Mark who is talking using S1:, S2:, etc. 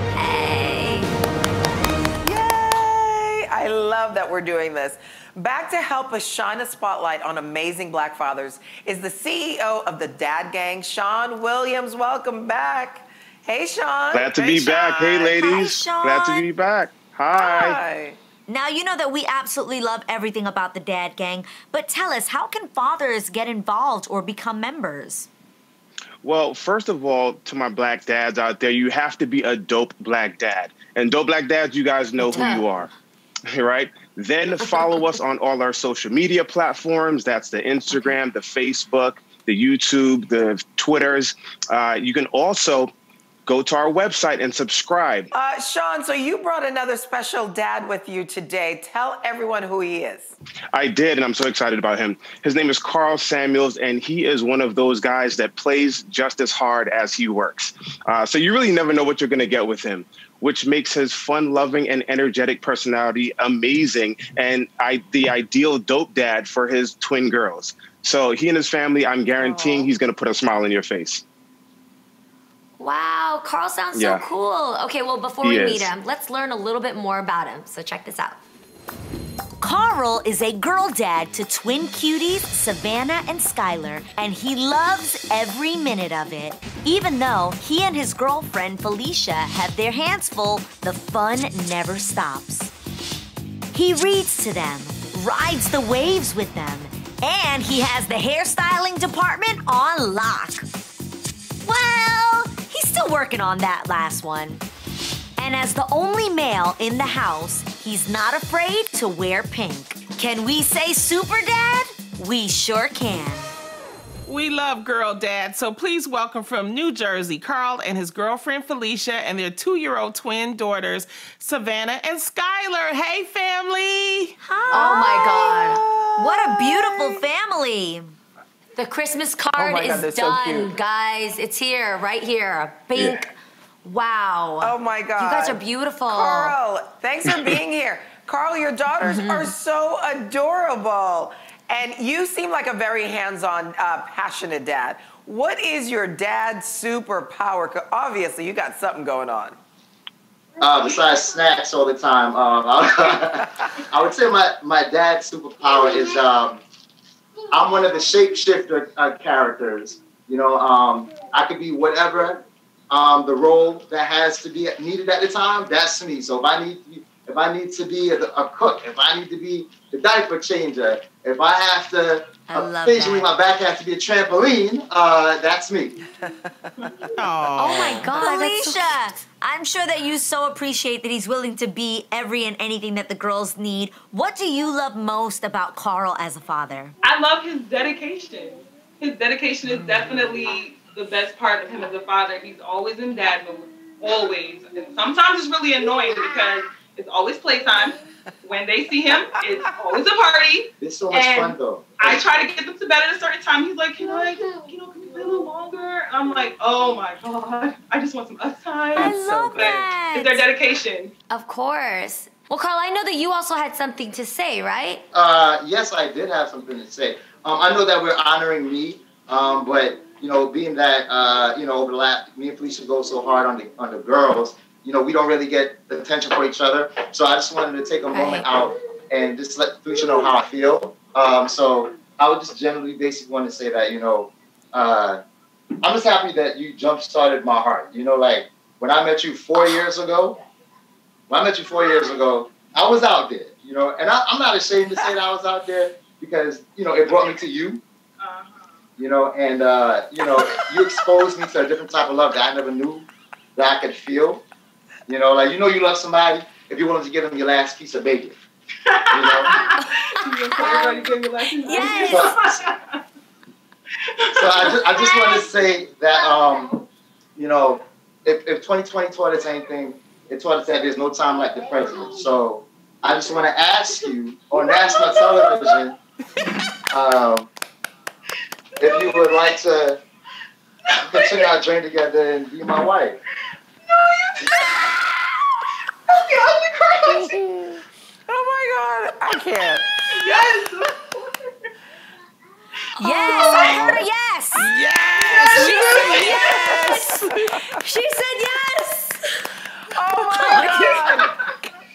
S1: Hey.
S2: Yay! I love that we're doing this. Back to help us shine a spotlight on amazing black fathers is the CEO of the Dad Gang, Sean Williams. Welcome back. Hey, Sean.
S3: Glad to
S4: Hey,
S3: be back. Hey, ladies.
S1: Hi,
S3: Glad to be back. Hi.
S2: Hi.
S1: Now, you know that we absolutely love everything about the Dad Gang, but tell us, how can fathers get involved or become members?
S3: Well, first of all, to my black dads out there, you have to be a dope black dad. And dope black dads, you guys know who you are, right? Then follow us on all our social media platforms. That's the Instagram, the Facebook, the YouTube, the Twitters. Uh, you can also go to our website and subscribe.
S2: Uh, Sean, so you brought another special dad with you today. Tell everyone who he is.
S3: I did, and I'm so excited about him. His name is Carl Samuels, and he is one of those guys that plays just as hard as he works. Uh, so you really never know what you're going to get with him, which makes his fun-loving and energetic personality amazing, and I, the ideal dope dad for his twin girls. So he and his family, I'm guaranteeing
S2: Aw.
S3: he's going to put a smile on your face.
S5: Wow, Carl sounds
S3: Yeah.
S5: so cool. Okay, well, before
S3: He
S5: we
S3: is.
S5: meet him, let's learn a little bit more about him. So check this out.
S1: Carl is a girl dad to twin cuties, Savannah and Skylar, and he loves every minute of it. Even though he and his girlfriend Felicia have their hands full, the fun never stops. He reads to them, rides the waves with them, and he has the hairstyling department on lock. Well, he's still working on that last one. And as the only male in the house, he's not afraid to wear pink. Can we say super dad? We sure can.
S4: We love Girl Dad, so please welcome from New Jersey, Carl and his girlfriend Felicia and their two year old twin daughters, Savannah and Skylar. Hey, family! Hi!
S5: Oh my God.
S1: What a beautiful family.
S5: The Christmas card
S2: Oh my God, they're
S5: is
S2: so
S5: done,
S2: cute.
S5: guys. It's here, right here. Pink. Wow.
S2: Oh my God.
S5: You guys are beautiful.
S2: Carl, thanks for being here. Carl, your daughters
S5: Mm-hmm.
S2: are so adorable. And you seem like a very hands on, uh, passionate dad. What is your dad's superpower? Obviously, you got something going on.
S6: Uh, besides snacks all the time, um, I would say my, my dad's superpower is um, I'm one of the shapeshifter uh, characters. You know, um, I could be whatever um, the role that has to be needed at the time. That's me. So if I need if I need to be a, a cook, if I need to be the diaper changer, if I have to
S1: I
S6: occasionally
S1: that.
S6: my back has to be a trampoline, uh, that's me.
S5: Oh my God. that's so
S1: I'm sure that you so appreciate that he's willing to be every and anything that the girls need. What do you love most about Carl as a father?
S7: I love his dedication. His dedication is definitely the best part of him as a father. He's always in dad mode, always. And sometimes it's really annoying because it's always playtime. When they see him, it's always a party.
S6: It's so much
S7: And
S6: fun though.
S7: I try to get them to bed at a certain time. He's like, can I, you know, can we play a little longer? And I'm like, oh my god, I just want some us time.
S1: I
S2: so
S1: love
S2: good.
S1: that.
S7: It's their dedication.
S5: Of course. Well, Carl, I know that you also had something to say, right?
S6: Uh, yes, I did have something to say. Um, I know that we're honoring me, um, but you know, being that uh, you know, over the last, me and Felicia go so hard on the on the girls, you know, we don't really get attention for each other. So I just wanted to take a moment
S5: Right.
S6: out and just let Felicia know how I feel. Um, so I would just generally, basically, want to say that you know, uh, I'm just happy that you jump started my heart. You know, like when I met you four years ago, when I met you four years ago, I was out there, you know, and I, I'm not ashamed to say that I was out there because, you know, it brought me to you,
S7: Uh-huh.
S6: you know, and, uh, you know, you exposed me to a different type of love that I never knew that I could feel. You know, like, you know, you love somebody if you're willing to give them your last piece of bacon. You know?
S7: Everybody give me like,
S1: Yes.
S6: so I just, I just want to say that, um, you know, if, if 2020 taught us anything, it taught us that there's no time like the present. So I just want to ask you on national television um, if you would like to continue our dream together and be my wife.
S7: That's the ugly
S2: Oh my God, I can't.
S7: Yes.
S1: Yes, oh. I heard a yes.
S4: Yes!
S1: She said yes. She said yes.
S2: Oh my God.